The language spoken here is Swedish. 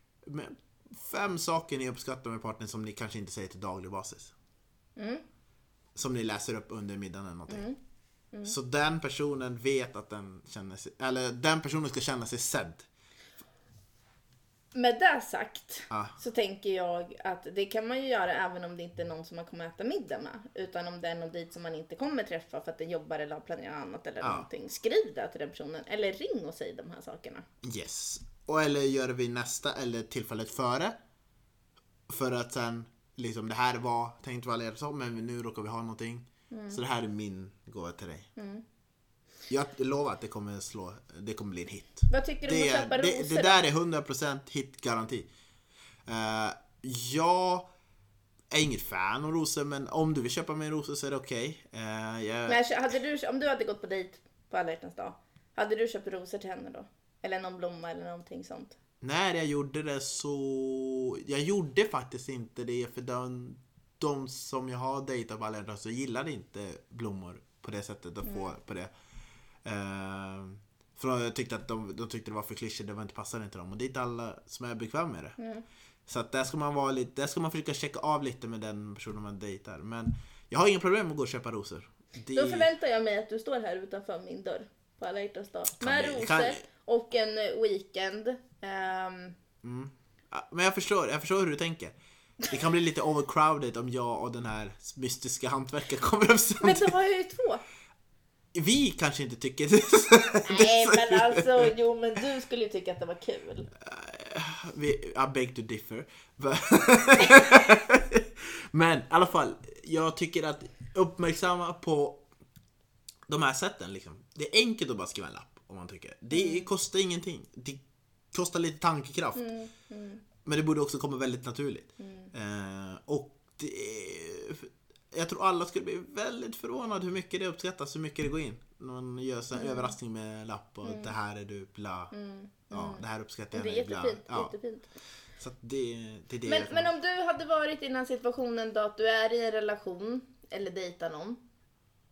med fem saker ni uppskattar med partnern som ni kanske inte säger till daglig basis. Mm. Som ni läser upp under middagen eller någonting. Mm. Så den personen vet att den känner sig, eller den personen ska känna sig sedd. Med det sagt Ah. så tänker jag att det kan man ju göra även om det inte är någon som man kommer äta middag med. Utan om det är någon dit som man inte kommer träffa för att den jobbar eller har planerat annat eller Ja. någonting. Skriv det till den personen eller ring och säg de här sakerna. Yes. Och eller gör det vid nästa eller tillfället före. För att sen, liksom det här var tänkt vara hjälpsamt men nu råkar vi ha någonting. Så det här är min gåva till dig. Mm. Jag lovar att det kommer slå, det kommer bli en hit. Vad tycker du om Det, att är- köpa det, rosor det då? där är 100% hitgaranti. Uh, jag är inget fan av rosor men om du vill köpa mig rosor så är det okej. Eh, jag- Men kö- hade du, om du hade gått på dejt på alla hjärtans dag, hade du köpt rosor till henne då? Eller någon blomma eller någonting sånt? När jag gjorde det så... Jag gjorde faktiskt inte det för den, de som jag har dejtat på alla hjärtans så gillade inte blommor på det sättet att få på det. Eh, för jag tyckte att de, de tyckte det var för klyschigt, det var inte passade inte dem. Och det är inte alla som är bekväma med det. Så att där ska man vara lite, där ska man försöka checka av lite med den personen man dejtar. Men jag har inga problem med att gå och köpa rosor. Det, Då förväntar jag mig att du står här utanför min dörr på alla hjärtans dag. Med vi- rosor kan- och en eh, weekend. Ehm, Ja, Men jag förstår, jag förstår hur du tänker. Det kan bli lite overcrowded om jag och den här mystiska hantverkaren kommer upp men samtidigt. då har jag ju två. Vi kanske inte tycker det. Nej men alltså, jo men du skulle ju tycka att det var kul. Vi, I beg to differ. But- Men i alla fall, jag tycker att uppmärksamma på de här sätten. Liksom. Det är enkelt att bara skriva en lapp om man tycker. Det Mm. kostar ingenting. Det kostar lite tankekraft. Mm, Men det borde också komma väldigt naturligt. Mm. Eh, och det är, jag tror alla skulle bli väldigt förvånade hur mycket det uppskattas, hur mycket det går in. När man gör sån Mm. här överraskning med lapp och det här är du, bla. Ja, det här uppskattar Mm. Och jag. det är bla. jättefint. Ja, jättefint. så att det, det är det Men, jag men om du hade varit i den här situationen då att du är i en relation eller dejtar någon.